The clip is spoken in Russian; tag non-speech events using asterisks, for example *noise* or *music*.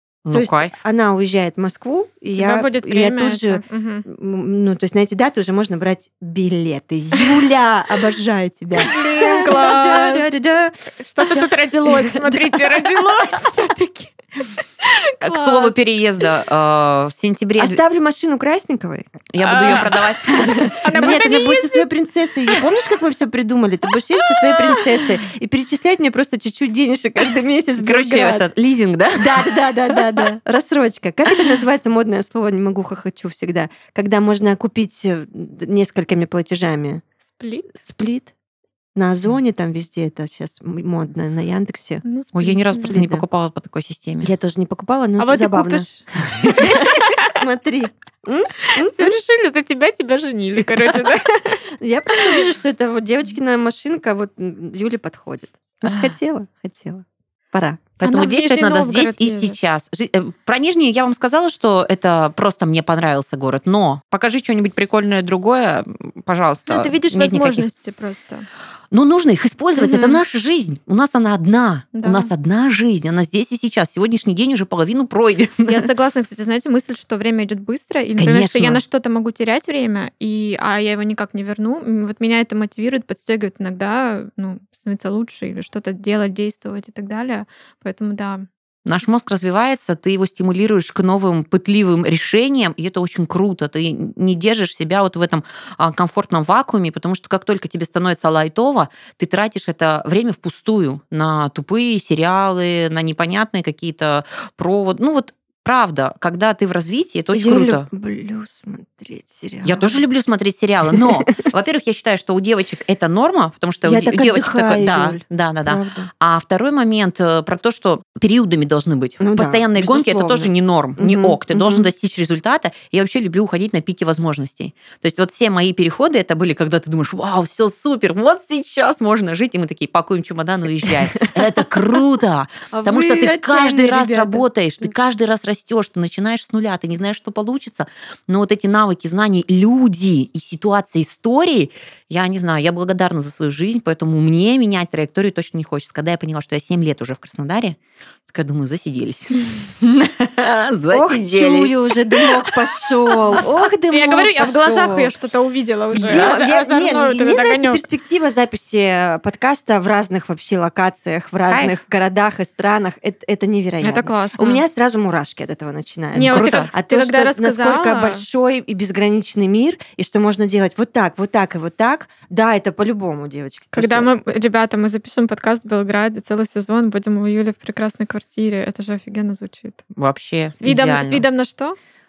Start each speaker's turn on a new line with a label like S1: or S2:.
S1: Ну,
S2: то есть
S1: кайф.
S2: она уезжает в Москву, и я,
S3: будет
S2: я тут же,
S3: это. Мгм.
S2: м, ну, то есть на эти даты уже можно брать билеты. Юля, обожаю тебя.
S3: Блин, класс. Что-то тут родилось. *laughs* Смотрите, родилось все-таки. *laughs*
S1: К слову переезда, э, в сентябре
S2: Оставлю машину Красниковой.
S1: я буду ее
S3: А.
S1: продавать. *laughs*
S2: Нет, она будет со своей принцессой. И Помнишь, как мы все придумали? Ты будешь ездить со своей принцессой и перечислять мне просто чуть-чуть денежек каждый месяц.
S1: Короче, этот лизинг, да?
S2: Да, да, да, да, да. *laughs* Рассрочка. Как это называется модное слово? Не могу хохочу всегда. Когда можно купить э, несколькими платежами.
S3: Сплит?
S2: Сплит. На Озоне там везде это сейчас модно, на Яндексе.
S3: Ну,
S1: Ой, я ни разу кстати, не
S2: Да.
S1: покупала по такой системе.
S2: Я тоже не покупала, но
S3: А вот
S2: забавно. *laughs* Смотри.
S3: Все решили за тебя, тебя женили, короче, да? *laughs*
S2: Я просто вижу, что это вот девочкина машинка, вот м, Юле подходит. Хотела, хотела. Пора.
S1: Поэтому
S3: Она
S1: действовать надо здесь и
S3: едет.
S1: сейчас. Э, Про Нижний я вам сказала, что это просто мне понравился город, но покажи что-нибудь прикольное другое, пожалуйста.
S3: Ну, ты видишь
S1: Нет никаких.
S3: возможности просто.
S1: Ну, нужно их использовать. Это
S3: Мгм.
S1: наша жизнь. У нас она одна.
S3: Да.
S1: У нас одна жизнь. Она здесь и сейчас. Сегодняшний день уже половину пройден.
S3: Я согласна, кстати, знаете, мысль, что время идет быстро, и, например, что я
S1: Конечно.
S3: на что-то могу терять время, и, а я его никак не верну. Вот меня это мотивирует, подстегивает иногда, ну, становиться лучше или что-то делать, действовать и так далее. Поэтому да.
S1: Наш мозг развивается, ты его стимулируешь к новым пытливым решениям, и это очень круто. Ты не держишь себя вот в этом а, комфортном вакууме, потому что как только тебе становится лайтово, ты тратишь это время впустую на тупые сериалы, на непонятные какие-то проводы. Ну вот правда, когда ты в развитии, это очень
S2: я
S1: круто.
S2: люблю смотреть сериалы.
S1: Я тоже люблю смотреть сериалы, но, *laughs* во-первых, я считаю, что у девочек это норма, потому что
S2: Я
S1: у
S2: так
S1: девочек такое,
S2: отдыхаю,
S1: да, да, да, да. А второй момент э, про то, что периодами должны быть.
S2: Ну
S1: в
S2: да,
S1: постоянной гонке это тоже не норм, не
S2: Мгм,
S1: ок. Ты должен
S2: мгм.
S1: достичь результата. Я вообще люблю уходить на пике возможностей. То есть вот все мои переходы это были, когда ты думаешь, вау, все супер, вот сейчас можно жить, и мы такие пакуем чемодан и уезжаем. *laughs* Это круто,
S2: А
S1: потому что ты каждый раз работаешь, ты каждый раз растешь, ты начинаешь с нуля, ты не знаешь, что получится. Но вот эти навыки, знания, люди и ситуации, истории, я не знаю, я благодарна за свою жизнь, поэтому мне менять траекторию точно не хочется. Когда я поняла, что я 7 лет уже в Краснодаре, такая думаю, засиделись. *laughs*
S2: Ох, чую,
S1: Засиделись.
S2: уже дымок пошел. Ох, дымок
S3: Я говорю, я в глазах ее что-то увидела уже.
S2: Дима,
S3: Оза-
S2: я-
S3: озорной
S2: не,
S3: вот
S2: мне нравится перспектива записи подкаста в разных вообще локациях, в разных городах и странах. Это, это невероятно.
S3: Это классно.
S2: У меня сразу мурашки от этого начинаются.
S3: Не, вот ты,
S1: Круто.
S2: А
S3: ты
S2: то,
S3: когда
S2: что насколько
S3: рассказала...
S2: большой и безграничный мир, и что можно делать вот так, вот так и вот так, да, это по-любому, девочки.
S3: Когда мы, ребята, мы запишем подкаст в Белграде целый сезон, будем у Юли в прекрасной квартире. Это же офигенно звучит.
S1: Вообще
S3: С видом,
S1: идеально.
S3: с видом на что?